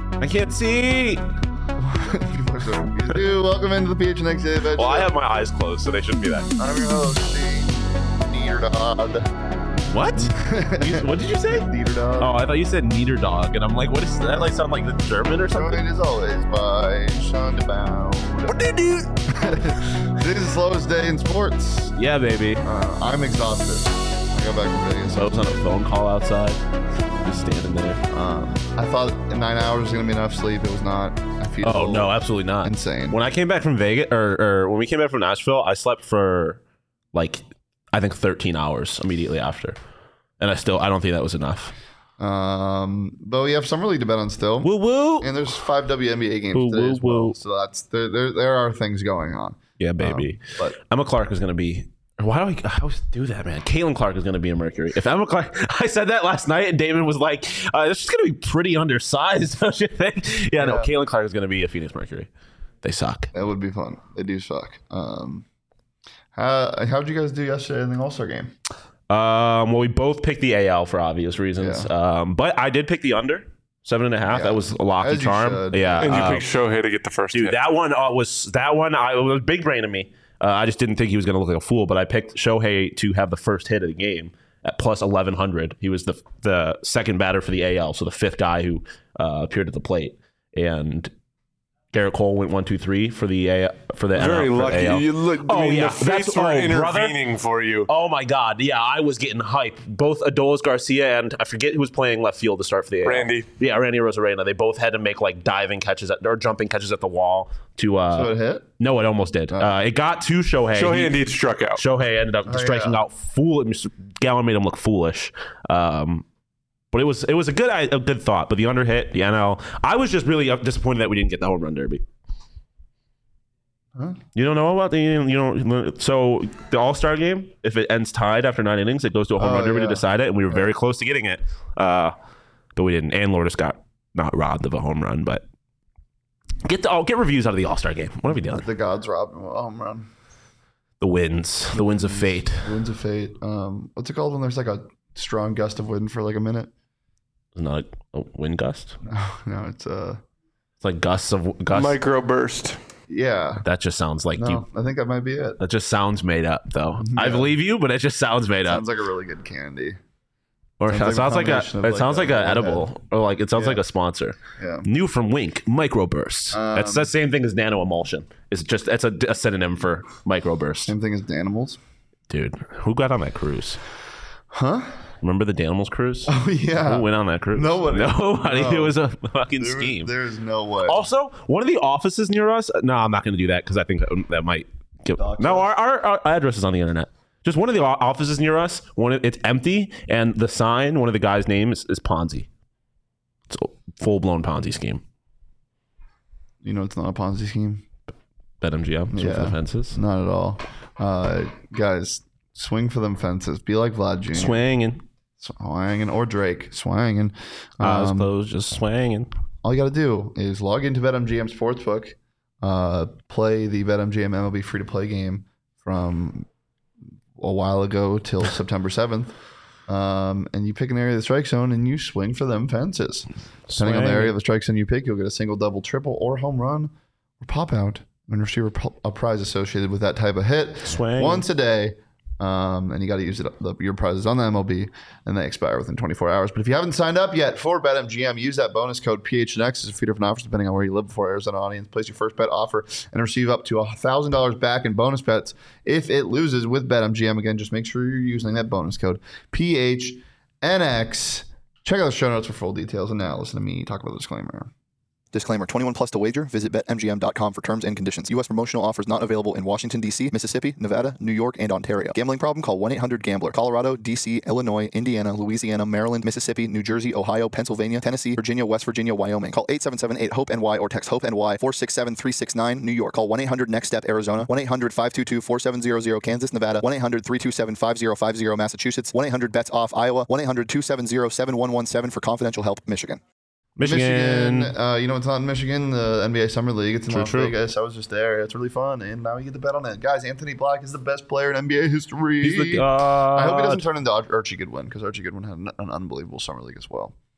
I can't see. you welcome into the PHNX adventure. Well, I have my eyes closed, so they shouldn't be that. I'm your host, the Neerdod. What? You- what did you say? Neerdod. Oh, I thought you said neater dog, and I'm like, what is that? Like, sound like the German or something? Joined as always by Sean DeBound. What did you? Today's the slowest day in sports. Yeah, baby. Uh, I'm exhausted. I got back from Vegas. So I was on a phone call outside, just standing there. Um, I thought nine hours was gonna be enough sleep. It was not. I feel Oh no, absolutely not. insane. When I came back from Vegas, or, or when we came back from Nashville, I slept for like I think 13 hours immediately after, and I still I don't think that was enough. Um, but we have summer league to bet on still, Woo woo. and there's five WNBA games Woo, today woo, as well. woo. So that's there. There, there are things going on. Yeah, baby. But Emma Clark is gonna be. Why do I, I always do that, man? Caitlin Clark is going to be in Mercury. If Emma Clark, I said that last night, and Damon was like, uh, "She's going to be pretty undersized." Don't you think? Yeah, no. Yeah. Caitlin Clark is going to be a Phoenix Mercury. They suck. that would be fun. They do suck. Um, how how'd you guys do yesterday in the All Star game? Um, well, we both picked the AL for obvious reasons. Um, but I did pick the under seven and a half. Yeah. That was a locky As you charm. should. Yeah, And you uh, pick Shohei to get the first dude, hit. that one uh, was that one. I it was big brain of me. Uh, I just didn't think he was going to look like a fool. But I picked Shohei to have the first hit of the game at plus eleven hundred. He was the the second batter for the AL, so the fifth guy who uh, appeared at the plate. And Garrett Cole went one two three for the A for the NL for Very the lucky. AL. You look. Oh, I mean, yeah. The That's- fates were oh, brother. intervening for you. Oh my God! Yeah, I was getting hype. Both Adolis Garcia and I forget who was playing left field to start for the AL. Randy. Yeah, Randy Rosarena. They both had to make like diving catches at, or jumping catches at the wall to. Uh, So it hit. no, it almost did. Uh, it got to Shohei. Shohei He- indeed struck out. Shohei ended up Oh, striking yeah. out. Fool. Gallon made him look foolish. Um, but it was it was a good i- a good thought. But the under hit the NL. I was just really uh, disappointed that we didn't get the home run derby. Huh? You don't know about the you don't so the All Star game. If it ends tied after nine innings, it goes to a home Oh, run derby to yeah. decide it, and we were very close to getting it, uh, but we didn't. And Lourdes got not robbed of a home run, but get the, oh, get reviews out of the All Star game. What are we doing? The gods oh, robbed him of a home run. The winds, the winds of fate. Winds of fate. Um, what's it called when there's like a strong gust of wind for like a minute? Not a wind gust. No, no, it's uh, It's like gusts of gusts. Microburst. yeah. that just sounds like No, you. I think that might be it. That just sounds made up, though. I Yeah. believe you, but it just sounds made up. Sounds like a really good candy. Or it Sounds like a sounds like a. combination of It like sounds a- like a yeah. edible, or like it sounds Yeah. like a sponsor. Yeah. New from Wink, microburst. that's Um, the same thing as nano emulsion. It's just that's a, a synonym for microburst. Same thing as the animals. Dude, who got on that cruise? Huh? Remember the Danimals cruise? Oh yeah. who went on that cruise? Nobody. Nobody. It No. was a fucking There- scheme. There's no way. Also, one of the offices near us. No, I'm not going to do that because I think that, that might. Get, Dox no, our, our, our address is on the internet. Just one of the o- offices near us. One, of- it's empty, and the sign. One of the guy's name is, is Ponzi. It's a full blown Ponzi scheme. You know, it's not a Ponzi scheme. BetMGM. Yeah. For Yeah. the fences. Not at all. Uh, guys, swing for them fences. Be like Vlad Jr. Swinging. Swanging or Drake. Swanging. Eyes Um, closed, just swinging. all you got to do is log into BetMGM Sportsbook, uh, play the BetMGM MLB free to play game from a while ago till September 7th. Um, and you pick an area of the strike zone and you swing for them fences. Depending on the area of the strike zone you pick, you'll get a single, double, triple, or home run or pop out and receive a pri- a prize associated with that type of hit Swing. once a day. Um, and you got to use it the, your prizes on the MLB, and they expire within 24 hours. But if you haven't signed up yet for BetMGM, use that bonus code PHNX as a few different offers depending on where you live before Arizona audience. Place your first bet offer and receive up to thousand dollars back in bonus bets if it loses with BetMGM. Again, just make sure you're using that bonus code PHNX. Check out the show notes for full details. And now listen to me talk about the disclaimer. Disclaimer 21 plus to wager. Visit betmgm.com for terms and conditions. U.S. promotional offers not available in Washington, D.C., Mississippi, Nevada, New York, and Ontario. Gambling problem? Call 1 800 Gambler. Colorado, D.C., Illinois, Indiana, Louisiana, Maryland, Mississippi, New Jersey, Ohio, Pennsylvania, Tennessee, Virginia, West Virginia, Wyoming. Call 877 8 HOPE NY E or text HOPE NY 467 369 New York. Call 1 800 NEXT STEP Arizona, 1 800 522 4700 Kansas, Nevada, 1 800 327 5050 Massachusetts, 1 800 BETS OFF Iowa, 1 800 270 7117 for confidential help, Michigan. Michigan. uh, you know, it's not in Michigan, the NBA Summer League. It's in True, Las true. Vegas. I was just there. It's really fun. And now you get to bet on it. Guys, Anthony Black is the best player in NBA history. He's the I hope he god. doesn't turn into Ar- Archie Goodwin because Archie Goodwin had an, an unbelievable Summer League as well.